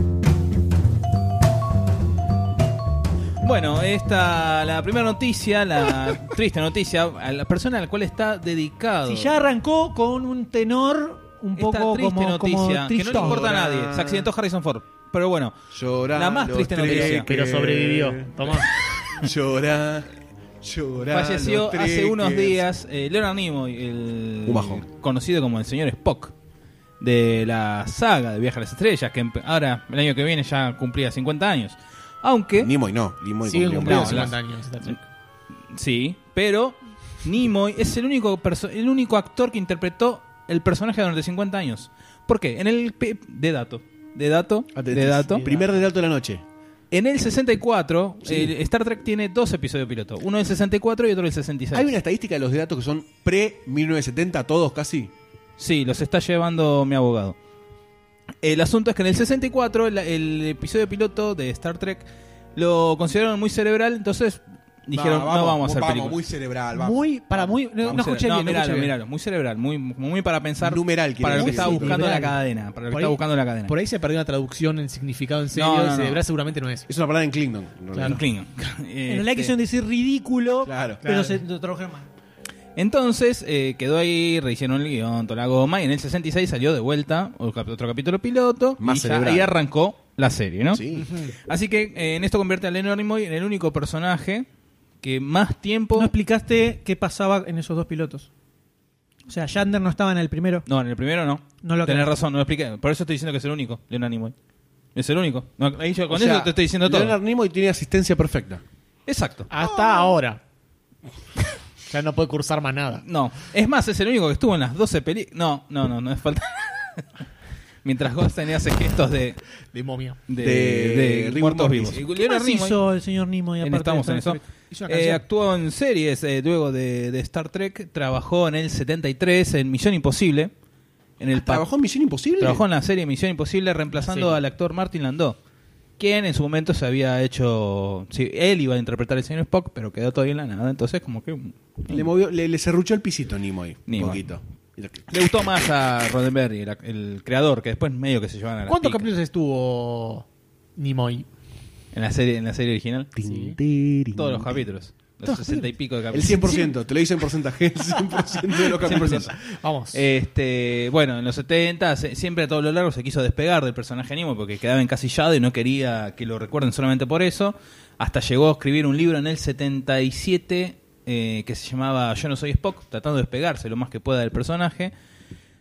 Bueno, esta la primera noticia, la triste noticia, a la persona a la cual está dedicado. Si ya arrancó con un tenor un esta poco triste como, noticia, como que no le tristón. importa a Llorar. nadie. Se accidentó Harrison Ford. Pero bueno, Llorar. La más los triste tres noticia. que- Tomás. Llorar. Llorar. falleció los tres hace unos que- días eh, Leonard Nimoy, el Un bajón. conocido como el señor Spock de la saga de Viaje a las Estrellas, que empe- ahora el año que viene ya cumplía 50 años. Aunque Nimoy no. Nimoy Siguen cumplió cumpliendo no, más. 50 años. sí, pero Nimoy es el único, perso- el único actor que interpretó el personaje durante 50 años. ¿Por qué? En el... pe- De dato. De dato. Atentis. Ah, De dato. Primer relato de la noche. En el 64, el eh, Star Trek tiene dos episodios piloto. Uno del 64 y otro del 66. Hay una estadística de los datos que son pre-1970, todos casi. Sí, los está llevando mi abogado. El asunto es que en el 64 el, el episodio piloto de Star Trek lo consideraron muy cerebral, entonces dijeron no, vamos, a hacer película. muy cerebral, vamos. Muy, para muy. No, no Vamos a- escuché bien. no miralo, escuché bien. miralo, muy cerebral, muy, muy para pensar, Numeral, quiere para lo que decir. estaba buscando Cerebral. la cadena, para lo que Por estaba ahí- buscando la cadena. Por ahí se perdió una traducción en significado en serio. No, no, y no. cerebral seguramente no es. Es una palabra en Clinton. Claro. En Klingon. En realidad Este, quisieron decir ridículo, Claro. pero Claro. se lo tradujeron mal. Entonces eh, quedó ahí, rehicieron el guión, toda la goma, y en el 66 salió de vuelta otro cap- otro capítulo piloto, Más y ya cerebral. ahí arrancó la serie, ¿no? Sí. Así que eh, en esto convierte a Leonard Nimoy en el único personaje que más tiempo... No explicaste qué pasaba en esos dos pilotos. O sea, Yander no estaba en el primero. No, en el primero no. No lo Tenés creo. razón, no lo expliqué. Por eso estoy diciendo que es el único, Leonard Nimoy. Es el único. No, ahí yo- con O sea, eso te estoy diciendo todo. Leonard Nimoy tiene asistencia perfecta. Exacto. Hasta ahora. ya no puede cursar más nada. No. Es más, es el único que estuvo en las 12 películas. No, no, no, no es falta. Mientras Goldstein hace gestos de... De momia. De, De Rigor muertos Mortis. vivos. ¿Qué Leonard más Nimoy- hizo el señor Nimoy? En aparte estamos de en eso. Star Trek? Hizo una Eh, canción. actuó en series eh, luego de, de Star Trek. Trabajó en el 73 en Misión Imposible. En Ah, el pa- ¿Trabajó en Misión Imposible? trabajó en la serie Misión Imposible reemplazando La serie. al actor Martin Landau. Quien en su momento se había hecho. sí, él iba a interpretar el señor Spock, pero quedó todavía en la nada. Entonces, como que. mm, Le, movió, le, le serruchó el pisito Nimoy. Un Nimoy. poquito. Le gustó más a Roddenberry, el, el creador, que después medio que se llevan a la. ¿Cuántos capítulos estuvo Nimoy? En la serie, en la serie original. Sí. Todos los capítulos. Los 60 y pico de El capítulos. 100%, te lo dice en porcentaje. El 100% de los capítulos. 100%. Vamos. Este, bueno, en los 70 se- siempre a todo lo largo se quiso despegar del personaje Nimoy porque quedaba encasillado y no quería que lo recuerden solamente por eso. Hasta llegó a escribir un libro en el 77 eh, que se llamaba Yo no soy Spock, tratando de despegarse lo más que pueda del personaje.